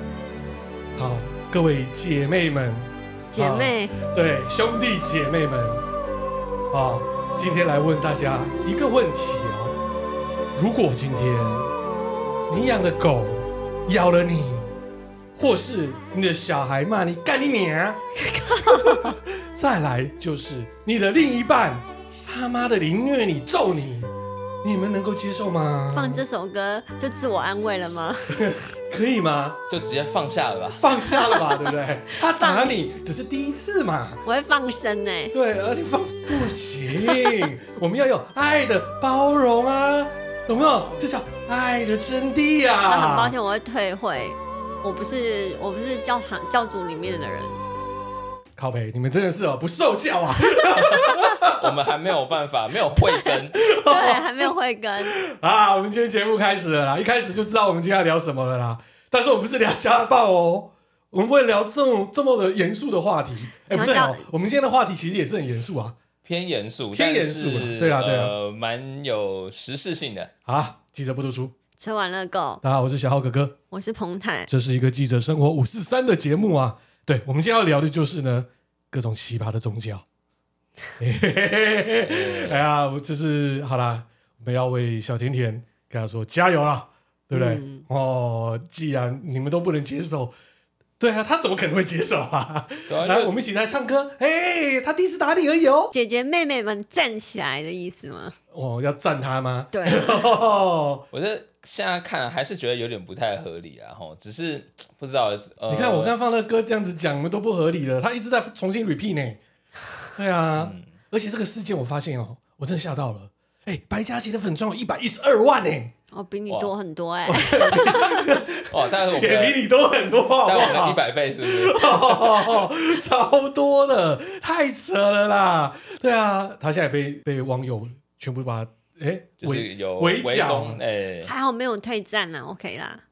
好，各位姐妹们，姐妹，对兄弟姐妹们，啊，今天来问大家一个问题啊：如果今天你养的狗咬了你，或是你的小孩骂你干你娘，再来就是你的另一半他妈的凌虐你、揍你，你们能够接受吗？放这首歌就自我安慰了吗？啊可以吗？就直接放下了吧。 放下了吧，对不对？他打你只是第一次嘛，我会放欸生呢、对，而你放不行，我们要有爱的包容啊，有没有？这叫爱的真谛啊！那很抱，歉，我会退会。我不是我不是教堂教主里面的 人，靠北，你们真的是哦，不受教啊！ 我们还没有办法，没有慧 根，对，还没有慧根。啊，我们今天节目开始了啦，一开始就知道我们今天要聊什么了啦。但是我们不是聊家暴哦，我们不会聊这么这么的严肃的话题。哎、不对然后哦，我们今天的话题其实也是很严肃啊偏严肃，偏严肃啦但是对啦啊对啦呃，蛮有时事性的。啊！记者不读书，吃完了够，大家好，我是小浩哥哥。我是彭坦，这是一个记者生活五四三的节目啊。对，我们今天要聊的就是呢，各种奇葩的宗教。 嘿嘿嘿嘿哎呀，我这是好啦，我们要为小甜甜跟她说加油啦，对不对？嗯哦，既然你们都不能接受，对啊，他怎么可能会接受啊？对啊，来，就我们一起来唱歌。哎，他第一次打你而已哦。姐姐妹妹们站起来的意思吗？哦，要赞他吗？对，哦，我这现在看还是觉得有点不太合理啊，吼，只是不知道。呃、你看我刚放的歌这样子讲，你们都不合理了。他一直在重新 repeat 呢。对啊，嗯而且这个事件我发现哦，我真的吓到了。哎、白嘉琪的粉妆有一百一十二万呢、我、哦比你多很多哎、哇，但是 我们也的，比你多很多，好啊但不我们的一好？百倍是不是？ 超多的，太扯了啦！对啊，他现在被被网友全部把他哎就是有围围剿攻，哎、还好没有退战呢、啊、，OK 啦，